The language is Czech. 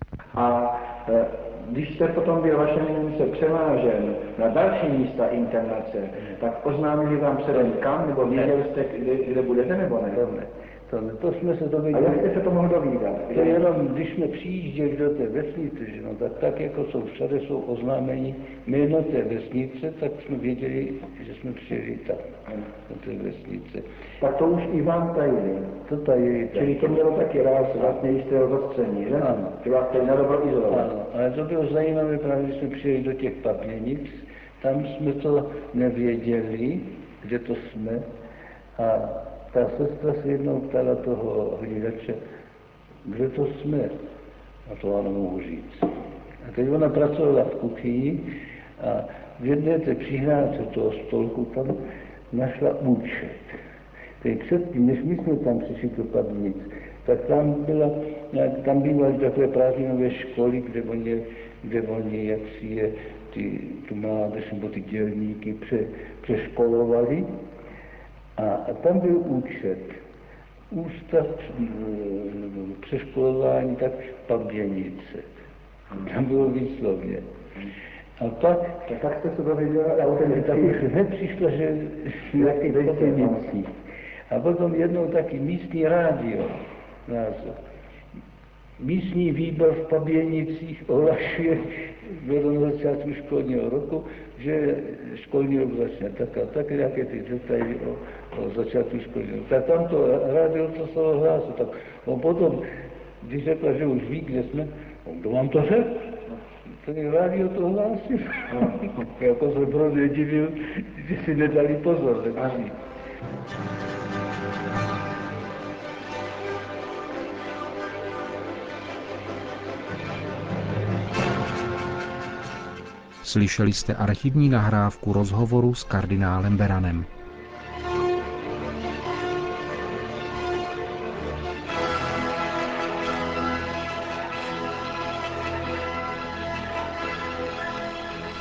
A e, když jste potom byl vaše se převážen na další místa internace, tak oznámili vám předem kam, nebo věděli jste, kde, kde budete, nebo ne? Ne. To, to jsme se dověděli. A jak jste se to mohl dovídat? To jenom, když jsme přijížděli do té vesnice, že no, tak, tak jako jsou všade jsou oznámení jméno té vesnice, tak jsme věděli, že jsme přijeli tam, do té vesnice. Tak to už i vám tajili. To tajili. Čili to mělo taky ráz vlastně jistého zastření, že? Ano. Že vás tady nedobro izolovat. Ano, ale to bylo zajímavé, právě když jsme přijeli do těch Pavněnic, tam jsme to nevěděli, kde to jsme. A ta sestra se jednou ptala toho hlídače, kde to jsme? A to ano mohu říct. A teď ona pracovala v kuchyni a v jedné té přihrádce toho stolku tam našla účet. Teď předtím, než my jsme tam přišli do Padnic, tak tam, byla, tam bývaly takové prázdninové školy, kde oni, kde oni jak si je ty, tu mládež nebo ty dělníky pře, přeškolovali a tam byl účet. Ústav přeškolování tak Pavděnice. Tam bylo výslovně. A pak, tak jak jste se dověděla, tak už hned přišlo, že jsme v těch A potom jednou taky místní rádio nás Místní výbor v Paběnicích ohlašuje, na začátku školního roku, že školní rok začne tak a tak, jaké ty detaily o, o začátku školního roku. Tak tam to rádio to slovo hlásu, tak on potom, když řekla, že už ví, kde jsme, on kdo vám to řekl? Ten rádio to hlásil. jako se hrozně divil, že si nedali pozor. Tak Slyšeli jste archivní nahrávku rozhovoru s kardinálem Beranem.